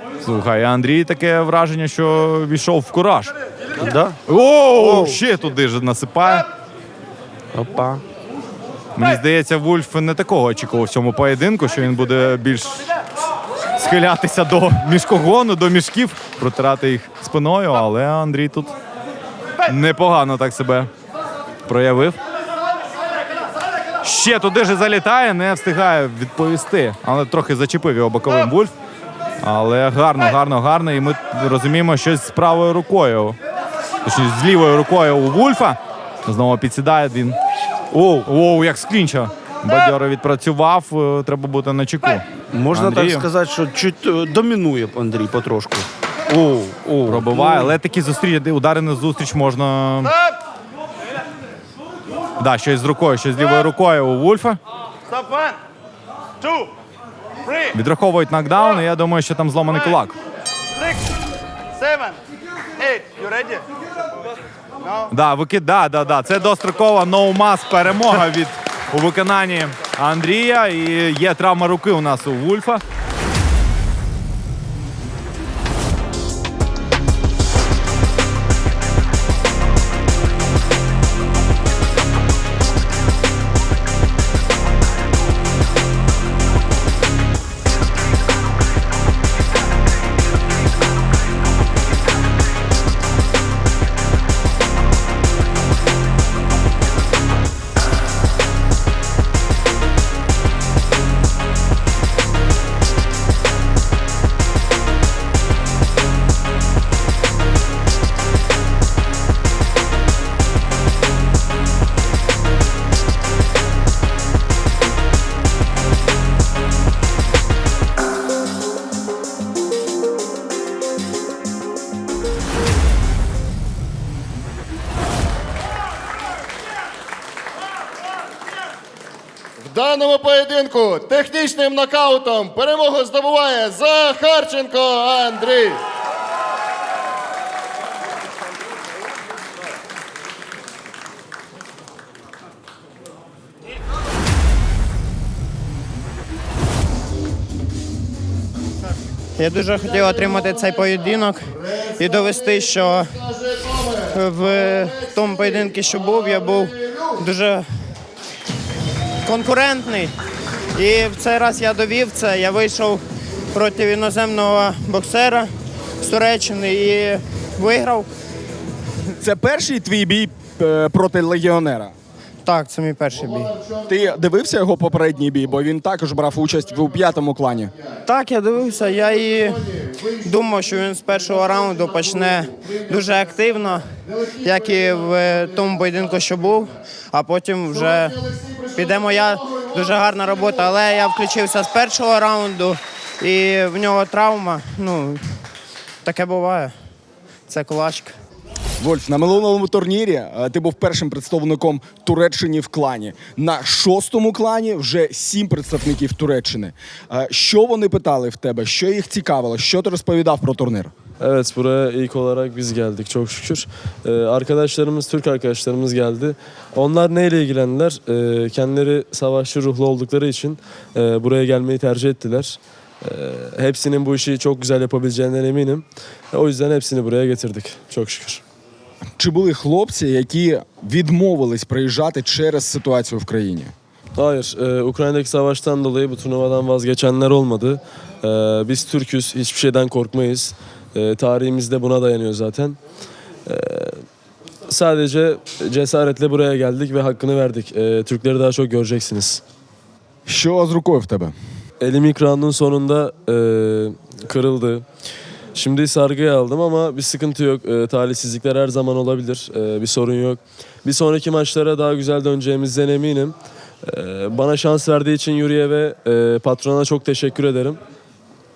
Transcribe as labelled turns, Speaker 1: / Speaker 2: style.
Speaker 1: Слухай, Андрій таке враження, що війшов в кураж.
Speaker 2: да?
Speaker 1: Оу, ще туди ж насипає.
Speaker 2: Опа.
Speaker 1: Мені здається, Вульф не такого очікував в цьому поєдинку, що він буде більш схилятися до мішкогону, до мішків, протирати їх спиною, але Андрій тут непогано так себе проявив. Ще туди ж залітає, не встигає відповісти, але трохи зачепив його боковим Вульф. Але гарно, гарно, гарно. І ми розуміємо, щось з правою рукою. Точніше, з лівою рукою у Вульфа. Знову підсідає він. Оу, оу, як з клінча. Бадьоро відпрацював, е, треба бути на чеку.
Speaker 2: Можна
Speaker 1: Андрію.
Speaker 2: так сказати, що чуть е, домінує Андрій потрошку. Оу, оу.
Speaker 1: Пробиває, але такі зустрічі, удари на зустріч можна. Да, щось з рукою, щось з лівою рукою у Вульфа. Відраховують нокдаун, і я думаю, що там зломаний кулак. Да, викид, да, да, да. Це дострокова ноумас перемога від у виконанні Андрія. І є травма руки у нас у Вульфа.
Speaker 3: Поєдинку технічним нокаутом перемогу здобуває Захарченко Андрій.
Speaker 4: Я дуже хотів отримати цей поєдинок і довести, що в тому поєдинку, що був, я був дуже конкурентний. І в цей раз я довів це. Я вийшов проти іноземного боксера з Туреччини і виграв.
Speaker 5: Це перший твій бій е, проти легіонера.
Speaker 4: Так, це мій перший бій.
Speaker 5: Ти дивився його попередній бій, бо він також брав участь у п'ятому клані.
Speaker 4: Так, я дивився. Я і думав, що він з першого раунду почне дуже активно, як і в тому поєдинку, що був. А потім вже піде моя дуже гарна робота. Але я включився з першого раунду, і в нього травма. Ну, таке буває. Це кулачка.
Speaker 5: Вольф, на минулому турнірі е, ти був першим представником Туреччини в клані. На шостому клані вже сім представників Туреччини. Е, Що вони питали в тебе? Що їх цікавило? Що ти розповідав про турнір?
Speaker 6: Evet buraya ilk olarak biz geldik çok şükür. Ee, arkadaşlarımız, Türk arkadaşlarımız geldi. Onlar neyle ilgilendiler? Ee, kendileri savaşçı ruhlu oldukları için e, buraya gelmeyi tercih ettiler. Ee, hepsinin bu işi çok güzel yapabileceğinden eminim. O yüzden hepsini buraya getirdik çok şükür.
Speaker 5: Чи були хлопці, які відмовились приїжджати через ситуацію в країні?
Speaker 6: Hayır, e, Ukrayna'daki savaştan dolayı bu turnuvadan vazgeçenler olmadı. E, biz Türk'üz, hiçbir şeyden korkmayız. E, tarihimiz de buna dayanıyor zaten. E, sadece cesaretle buraya geldik ve hakkını verdik. E, Türkleri daha çok göreceksiniz.
Speaker 5: Що з рукою в тебе?
Speaker 6: Elim ilk sonunda e, kırıldı. Şimdi sargıya aldım ama bir sıkıntı yok. E, talihsizlikler her zaman olabilir. E, bir sorun yok. Bir sonraki maçlara daha güzel döneceğimizden eminim. E, bana şans verdiği için Yuriye ve e, patrona çok teşekkür ederim.